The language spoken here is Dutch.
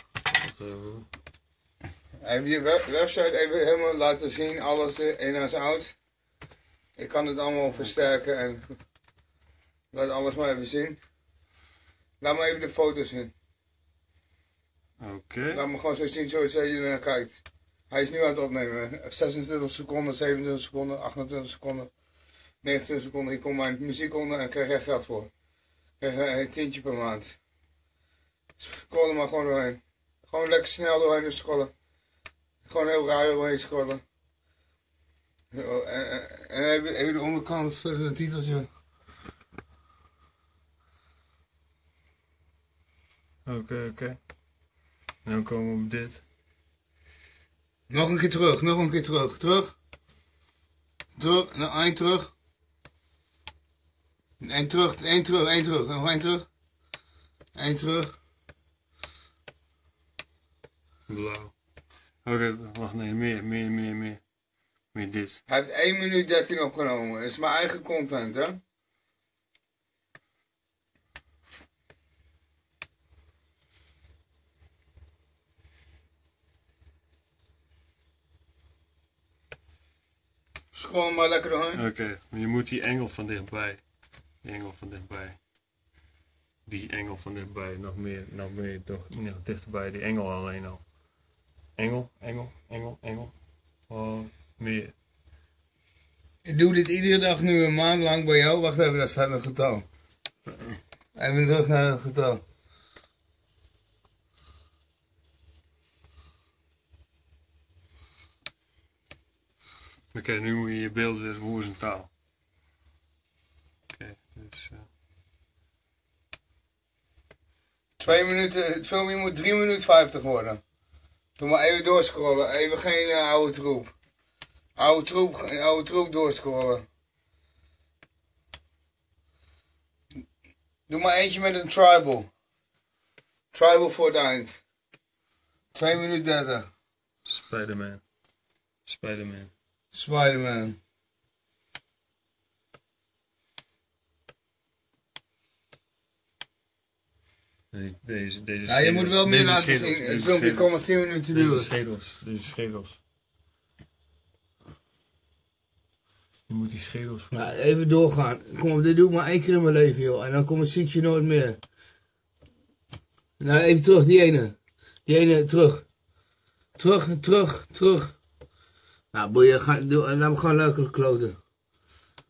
Even je web, website even helemaal laten zien, alles in en oud. Ik kan het allemaal versterken en laat alles maar even zien. Laat me even de foto's zien. Oké. Laat me gewoon zo zien zoals je naar kijkt. Hij is nu aan het opnemen. 26 seconden, 27 seconden, 28 seconden, 29 seconden. Ik kom mijn muziek onder en krijg er geld voor. Ik krijg een tientje per maand. Scroll er maar gewoon doorheen. Gewoon lekker snel doorheen scrollen. Gewoon heel raar doorheen scrollen. Zo, En, en, en even, even de onderkant een titeltje. Oké, oké. En dan komen we op dit. Nog een keer terug, nog een keer terug. Terug. Terug, nou eind terug. Eén terug, één terug, één terug. Nog één terug. Eén terug. Blauw. Oké, wacht, nee, meer, meer, meer, meer. Meer dit. Hij heeft 1 minuut 13 opgenomen. Dat is mijn eigen content, hè? Scroll maar lekker doorheen. Oké, maar je moet die engel van dichtbij. Die engel van dichtbij. Die engel van dichtbij, nog meer, nog meer, nog, nog dichterbij, die engel alleen al. Engel, engel, engel, engel. Oh, meer. Ik doe dit iedere dag nu een maand lang bij jou. Wacht even, daar staat een getal. Even terug naar het getal. Oké, nu moet je je beeld weer horizontaal. Dus... eh, Twee minuten, het filmpje moet 3 minuten 50 worden. Doe maar even doorscrollen. Even geen eh, oude troep. Oude troep, oude troep doorscrollen. Doe maar eentje met een tribal. Tribal voor het eind. 2 minuten 30. Spider-Man. Spider-Man. Spider-Man. Deze, deze Ja, je moet wel meer deze laten zien. Het deze filmpje komt maar 10 minuten Deze duren. schedels, deze schedels. Je moet die schedels... Nou, even doorgaan. Kom op, dit doe ik maar één keer in mijn leven, joh. En dan kom ik ziekje nooit meer. Nou, even terug, die ene. Die ene, terug. Terug, terug, terug. Nou, boeien, ga, doe, laat me gewoon lekker kloten.